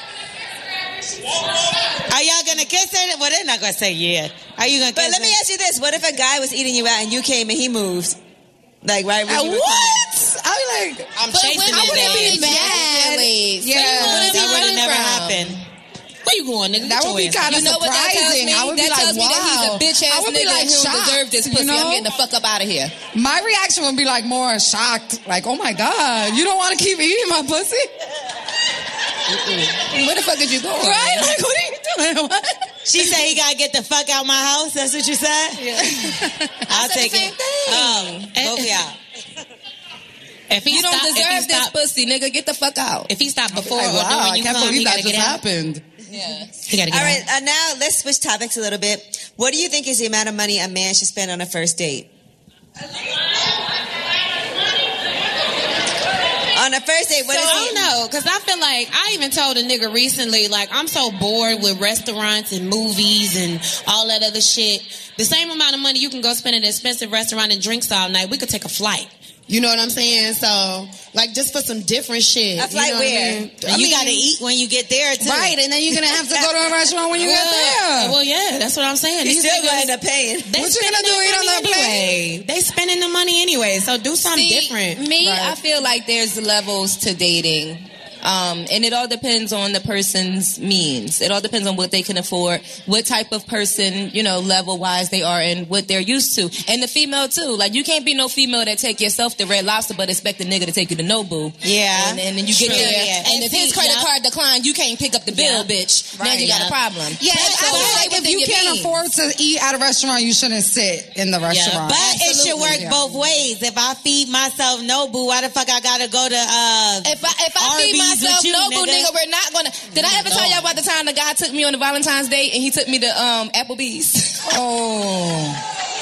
Are y'all gonna kiss her? Well, they're not gonna say yeah. Are you gonna? But kiss let me her? ask you this: What if a guy was eating you out and you came and he moved? Like right? when you were what? I like. I'm But chasing women it. don't down. be mad. Yeah. Yeah, That would've running never from? happened. Where you going, nigga? That Get would be your ass kind out. of surprising. I would that be like, tells me wow. that he's a bitch ass I would be nigga like, who don't shocked, deserve this pussy. You know? I'm getting the fuck up out of here. My reaction would be like more shocked, like, oh my God, you don't want to keep eating my pussy? Where the fuck did you go? Right? Like, what are you doing? What? She said he gotta get the fuck out my house. That's what you said. I'll take it. Oh, both of y'all. If he you don't stop- if he deserve this stop- pussy, nigga. Get the fuck out. If he stopped before Like, or wow, during I you can't come, believe he that gotta just get out. happened. He gotta get All out. right, uh, now let's switch topics a little bit. What do you think is the amount of money a man should spend on a first date? on a first date, what so is I don't know, cause I feel like I even told a nigga recently, like I'm so bored with restaurants and movies and all that other shit. The same amount of money you can go spend at an expensive restaurant and drinks all night, we could take a flight. You know what I'm saying? So, like, just for some different shit. A flight you know what I where? mean? And I you mean- gotta eat when you get there too. Right, and then you're gonna have to go to a restaurant when you get Well, there. Well, yeah, that's what I'm saying. You These still gonna niggas- end up paying. They What you gonna spending do, eat their on money that plane? anyway. They spending the money anyway, so do something See, different. Me, I feel like there's levels to dating. Um, and it all depends on the person's means. It all depends on what they can afford, what type of person, you know, level wise they are and what they're used to. And the female too. Like you can't be no female that take yourself to Red Lobster but expect a nigga to take you to Nobu. Yeah. And, and then you get True. there. Yeah. And, And if see, his credit yeah. card declined, you can't pick up the bill, bitch. Now Right. you got a Yeah. problem. Yeah, I That's all feel right like if within you your can't means. afford to eat at a restaurant, you shouldn't sit in the restaurant. But it should work both ways. If I feed myself Nobu, why the fuck I gotta go to uh If I if I feed Arby's with myself you, noble nigga. nigga. we're not gonna. Did I ever tell y'all about the time the guy took me on a Valentine's Day and he took me to um Applebee's? Oh.